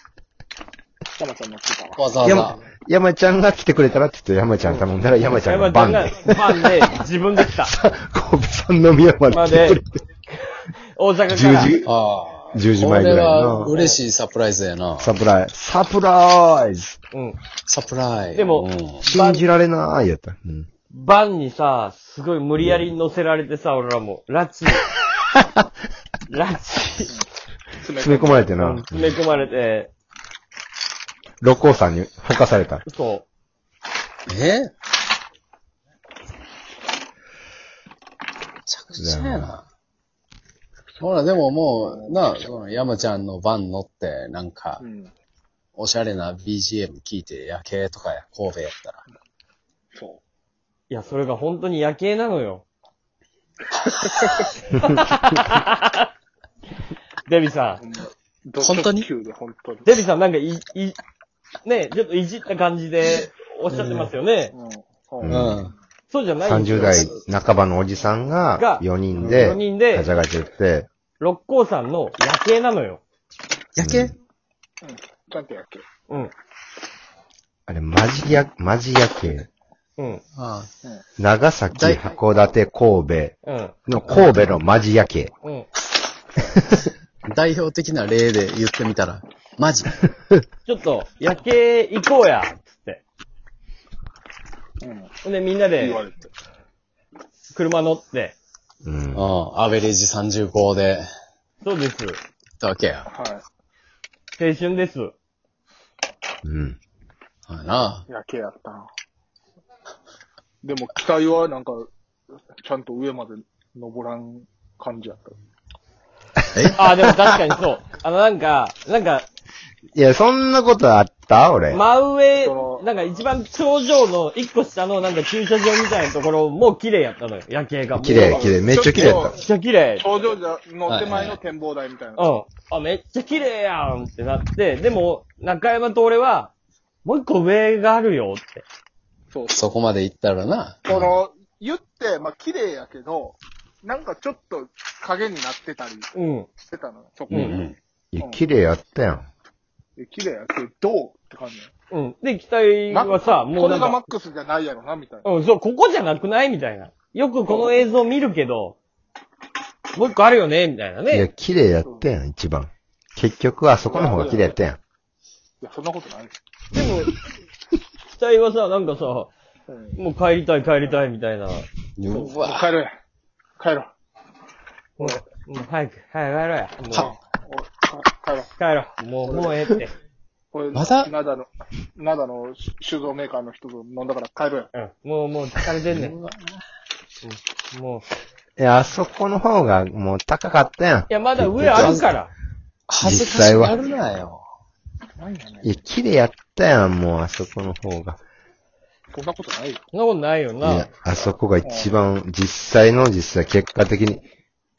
山ちゃん乗ってたわ。わざわざ山。、山ちゃんが来てくれたらって言って山ちゃん頼んだら山ちゃんが山バちゃンんがで。、バンで、自分で来た。 神戸さんの宮まで来てくれて。大阪から。 10時、ああ。 10時前ぐらこれいやなは嬉しいサプライズやな。サプライズ。サプライズうん。サプライズ。でもうん信じられないやった。うん。バンにさ、すごい無理やり乗せられてさ、俺らも、拉致。拉致。詰め込まれてな。詰め込まれて、六甲山に吐かされた。そ。えめちゃくちゃやな。ほら、でももう、な、その山ちゃんのバン乗って、なんかう、ん。おしゃれな BGM 聞いて夜景とかや、神戸やったら。そういや、それが本当に夜景なのよ。 デビさん。う。本当にド直球で本当に。デビさんなんかい、い、ねえ、ちょっといじった感じでおっしゃってますよね。うん。うん。んうん。そうじゃないんです30よ。代半ばのおじさんがが4人4で、人でガチャガチャ言って、六甲山の夜景なのよ。やけ、うんうん。ちゃんとやっけ。うん。あれ、マジや、マジやけ。うん。あ長崎、大函館、神うん。戸の神戸のマジやけ。うん。あ代表的な例で言ってみたら、マ ジ。ちょっと、夜景行こうやつって。うん。ほんで、みんな言わでれて。車乗って。うん。うん、アベレージ35で、行っそうです。たわけや。は。青春です。うん。はいない夜景やったな。でも、機体はなんか、ちゃんと上まで登らん感じやった。ああ、でも確かにそう。あの、なんか、なんか、いや、そんなことあった俺。真そ上の、なんか一番頂上の一個下のなんか駐車場みたいなところも綺麗やったのよ、夜景が。もう綺麗、綺麗。めっちゃ綺麗やっめっちゃ綺麗。頂上じゃ、の手前の展望台みたいな。うん。あ、めっちゃ綺麗やんってなって、でも、中山と俺は、もう一個上があるよって。そうそこまで行ったらな。その、言って、まあ、綺麗やけど、なんかちょっと影になってたりうん。してたのよ、そこ。うんうん。た。いや、綺麗やったやん。で綺麗やけど、どうって感じや。うん。で、機体はさ、もこうなれんがマッか、クスじゃないやろな、みたいな。うん、そう、ここじゃなくないみたいな。よくこの映像見るけど、もう一個あるよねみたいないや、ね。綺麗やったやん、一番。結局、あそこの方が綺麗やったやん。いや、そんなことない。でも、機体はさ、なんかさ、もうん。う帰りたい帰りたいみたいな。うもうわ帰ろうや。帰ろう。もう、もう早く、早く帰ろうや。もう、帰ろう。帰ろう。もう、もうええって。これ、また灘の、灘の酒造メーカーの人と飲んだから帰ろうや。うん。もう、もう疲れてんねん。うんもう、いや、あそこの方がもう高かったやんい。や、まだ上あるから。恥ずかしがるなよ。なんやねんいや、綺麗やったやん、もうあそこの方が。そんなことないよ。そんなことないよいなや。、あそこが一番、実際の実際、結果的に。